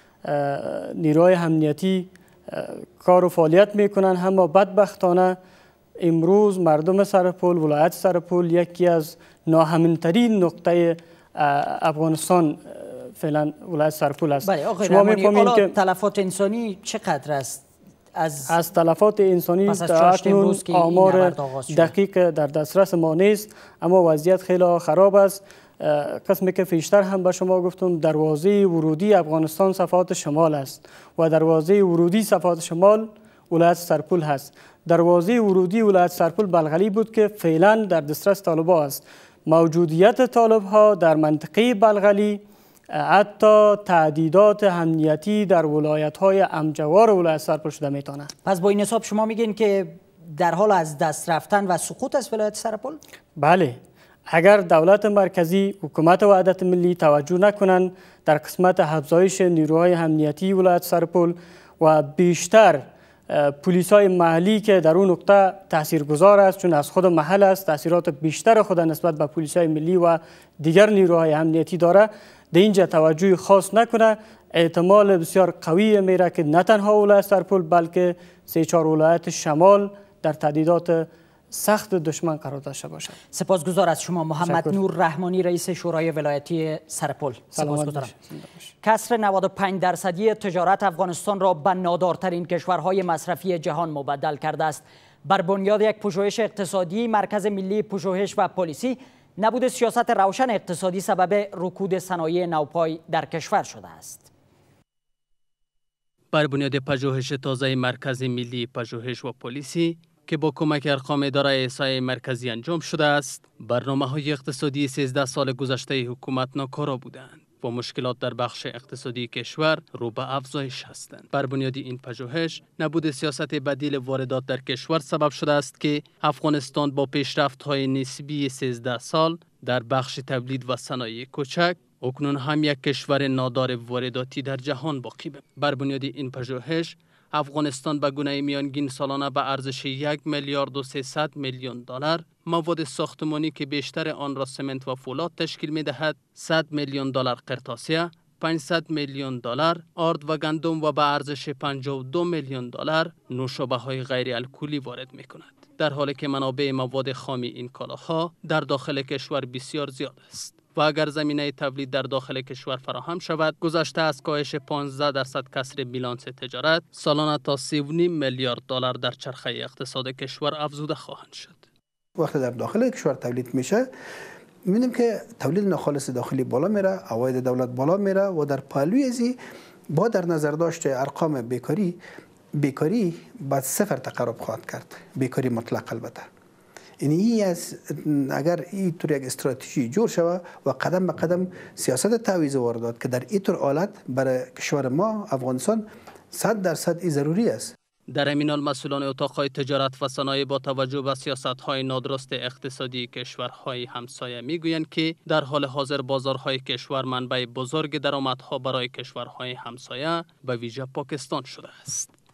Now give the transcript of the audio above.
نیروهای امنیتی کار و فعالیت می‌کنن. اما بدبختانه امروز مردم سرپول ولایت سرپول یکی از ناهمنترین نقطه افغانستان فعلا ولایت سرپول است. بله آقای شما که تلفات انسانی چقدر است؟ از از تلفات انسانی اکنون آمار دقیق در دسترس ما نیست. اما وضعیت خیلی خراب است. قسمی که پیشتر هم به شما گفتم دروازه ورودی افغانستان صفات شمال است و دروازه ورودی صفات شمال ولایت سرپول هست. دروازه ورودی ولایت سرپول بلغلی بود که فعلا در دسترس طالبا است. موجودیت طالب ها در منطقه بلغلی حتی تعدیدات امنیتی در ولایت های امجوار ولایت سرپل شده می‌تونه پس با این حساب شما میگین که در حال از دست رفتن و سقوط است ولایت سرپل؟ بله. اگر دولت مرکزی حکومت وحدت ملی توجه نکنند در قسمت افزایش نیروهای امنیتی ولایت سرپل و بیشتر پلیس های محلی که در اون نقطه تاثیرگذار است چون از خود محل است تاثیرات بیشتر خود نسبت به پلیس های ملی و دیگر نیروهای امنیتی داره در اینجا توجه خاص نکنه. احتمال بسیار قوی میره که نه تنها ولایت سرپل بلکه سه چهار ولایت شمال در تعدیدات سخت دشمن قرار داشته باشد. سپاسگزار از شما محمد نور رحمانی رئیس شورای ولایتی سرپل. سپاسگزارم کسر 95 درصدی تجارت افغانستان را به نادارترین کشورهای مصرفی جهان مبدل کرده است. بر بنیاد یک پژوهش اقتصادی مرکز ملی پژوهش و پلیسی نبود سیاست روشن اقتصادی سبب رکود صنایع نوپای در کشور شده است. بر بنیاد پژوهش تازه مرکز ملی پژوهش و پلیسی که با کمک ارقام اداره ایسای مرکزی انجام شده است برنامه های اقتصادی 13 سال گذشته حکومت ناکارا بودند. و مشکلات در بخش اقتصادی کشور رو به افزایش هستند. بر بنیاد این پژوهش نبود سیاست بدیل واردات در کشور سبب شده است که افغانستان با پیشرفت های نسبی 13 سال در بخش تولید و صنایع کوچک اکنون هم یک کشور نادار وارداتی در جهان باقی بر بنیاد این پژوهش افغانستان به گونه میانگین سالانه به ارزش یک میلیارد و 300 میلیون دلار مواد ساختمانی که بیشتر آن را سمنت و فولاد تشکیل می دهد 100 میلیون دلار قرطاسیه 500 میلیون دلار آرد و گندم و به ارزش 52 میلیون دلار نوشابه های غیر الکلی وارد می کند در حالی که منابع مواد خامی این کالاها در داخل کشور بسیار زیاد است. و اگر زمینه تولید در داخل کشور فراهم شود گذشته از کاهش 15 درصد کسر بیلانس تجارت سالانه تا 3.5 میلیارد دلار در چرخه اقتصاد کشور افزوده خواهند شد. وقتی در داخل کشور تولید میشه می‌بینیم که تولید ناخالص داخلی بالا میره عواید دولت بالا میره و در پهلوی ازی با در نظر داشت ارقام بیکاری بیکاری بعد صفر تقرب خواهد کرد. بیکاری مطلق البته. یعنی ای از اگر این طور یک استراتژی جور شود و قدم به قدم سیاست تعویض واردات که در این طور حالت برای کشور ما افغانستان 100 درصد ای ضروری است. در همین حال مسئولان اتاقهای تجارت و صنایع با توجه به سیاست های نادرست اقتصادی کشورهای همسایه می‌گویند که در حال حاضر بازارهای کشور منبع بزرگ درآمدها برای کشورهای همسایه به ویژه پاکستان شده است.